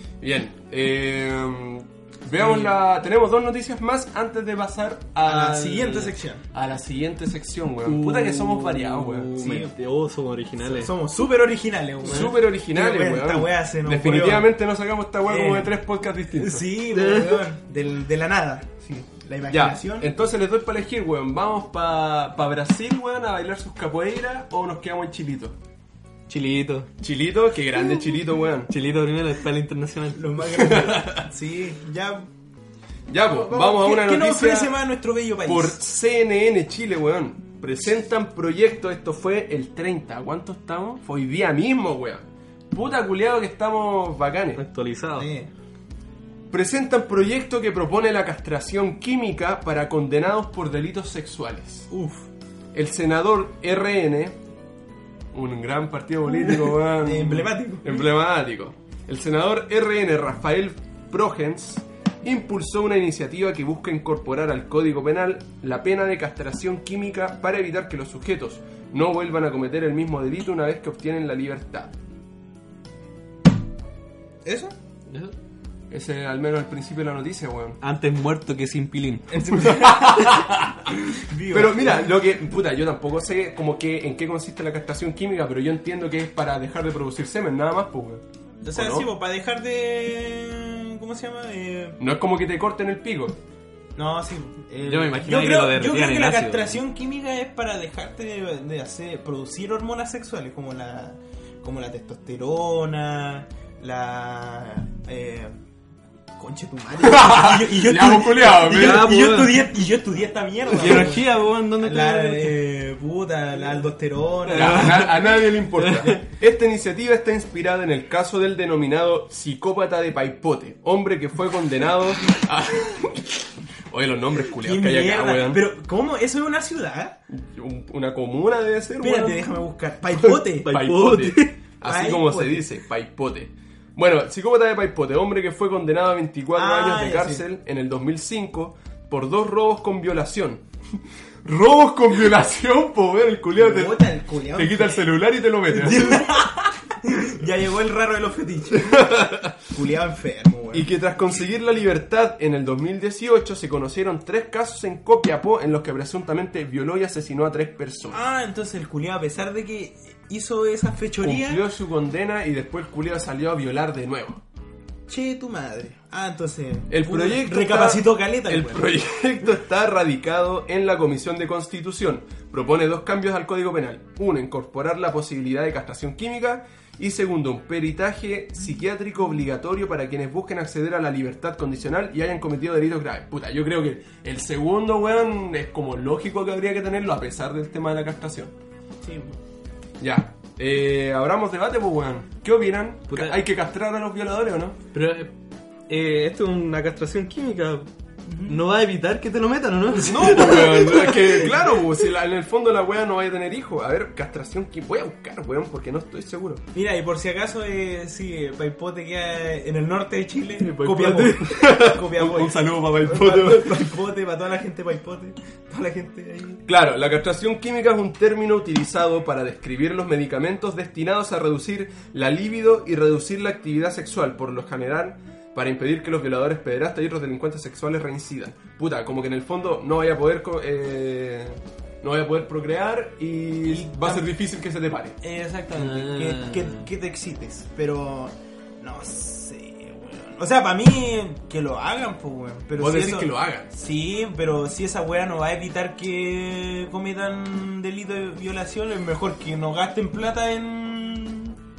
Bien, eh, veamos la. Tenemos dos noticias más antes de pasar a A la siguiente sección. A la siguiente sección, weón. Puta que somos variados, Uh, weón. Uh, Sí, oh, somos originales. Somos súper originales, weón. Súper Mira, originales, weón, weón. Esta weá se nos Definitivamente no sacamos esta weá Sí. como de tres podcasts ocurrió. distintos. Sí, weón. Del, de la nada. Sí. Ya, La imaginación. entonces les doy para elegir, weón. ¿Vamos para Brasil, weón, a bailar sus capoeiras o nos quedamos en Chilito? Chilito. Chilito, qué grande Chilito, weón. Chilito primero, está el internacional. Los más grandes. sí, ya. Ya, pues, vamos a ¿Qué- una ¿Qué nos ofrece noticia más nuestro bello país? por CNN Chile, weón. Presentan proyectos, esto fue el 30. ¿Cuánto estamos? Fue hoy día mismo, weón. Puta culiado que estamos bacanes. Actualizado. Sí. Presentan proyecto que propone la castración química para condenados por delitos sexuales. Uf. El senador RN, un gran partido político, weón. Emblemático. Emblemático. El senador RN Rafael Progens impulsó una iniciativa que busca incorporar al Código Penal la pena de castración química para evitar que los sujetos no vuelvan a cometer el mismo delito una vez que obtienen la libertad. ¿Eso? ¿Eso? Ese es al menos el principio de la noticia, weón. Antes muerto que sin pilín. Vivo. Pero mira, lo que. Puta, yo tampoco sé como que en qué consiste la castración química, pero yo entiendo que es para dejar de producir semen, nada más, pues, weón. O sea, ¿O no? sí, pues, para dejar de. ¿Cómo se llama? Eh, No es como que te corten el pico. no, sí. eh, Yo me imagino yo que creo, lo yo derretían creo que en la ácido. castración química es para dejarte de, de hacer, producir hormonas sexuales como la, como la testosterona, la. Eh, conche tu madre. y yo, y yo Ya, pues, culiao, y yo- mira, y yo pues. estudié, y yo estudié esta mierda. Biología, weón, ¿dónde está? La eh, puta, la aldosterona. Ya, a, na- a nadie le importa. Esta iniciativa está inspirada en el caso del denominado psicópata de Paipote, hombre que fue condenado a. Oye, los nombres culiados Qué que hay acá, mierda. weón. Pero, ¿cómo? ¿Eso es una ciudad? Un- Una comuna debe ser, Espérate, weón. déjame buscar. Paipote. Paipote. Así Paipote. como se dice, Paipote. Bueno, psicópata de Paipote, hombre que fue condenado a 24 Ah, años de ya, cárcel en el 2005 por dos robos con violación. robos con violación, por ver el culiado te, Puta, el culiao. te quita el celular y te lo mete. Ya llegó el raro de los fetiches. Culeado enfermo, weón. Y que tras conseguir la libertad en el 2018 se conocieron tres casos en Copiapó en los que presuntamente violó y asesinó a tres personas. Ah, entonces el culiado, a pesar de que hizo esa fechoría, Cumplió su condena y después el culiado salió a violar de nuevo. che tu madre. Ah, entonces. El puta, proyecto Recapacitó está- caleta, pues. El el weón. proyecto está radicado en la Comisión de Constitución. Propone dos cambios al Código Penal. Uno, incorporar la posibilidad de castración química. Y segundo, un peritaje psiquiátrico obligatorio para quienes busquen acceder a la libertad condicional y hayan cometido delitos graves. Puta, yo creo que el segundo, weón, es como lógico que habría que tenerlo a pesar del tema de la castración. Sí, Ya. Eh, abramos debate, pues, weón. ¿Qué opinan? Puta. ¿Hay que castrar a los violadores o no? Pero eh, eh, esto es una castración química. no va a evitar que te lo metan, ¿o no? No, pues, weón, es que claro, pues, si la- en el fondo la wea no vaya a tener hijos. A ver, castración que voy a buscar, weón, porque no estoy seguro. Mira, y por si acaso, eh, sí, eh, Paipote queda en el norte de Chile. Paipote. Copiapó. Copiapó. saludo para Paipote, para toda la gente de Paipote. Toda la gente ahí. Claro, la castración química es un término utilizado para describir los medicamentos destinados a reducir la libido y reducir la actividad sexual, por lo general, para impedir que los violadores, pederastas y otros delincuentes sexuales reincidan. Puta, como que en el fondo no vaya a poder... co- eh, No vaya a poder procrear y va a ser difícil que se te pare. Eh, Exactamente. Ah. Que, que- que te excites. Pero. No sé, weón. O sea, para mí, que lo hagan, pues, weón. Pero Vos si decís eso- que lo hagan. Sí, pero si esa weá no va a evitar que cometan delito de violación, es mejor que no gasten plata en,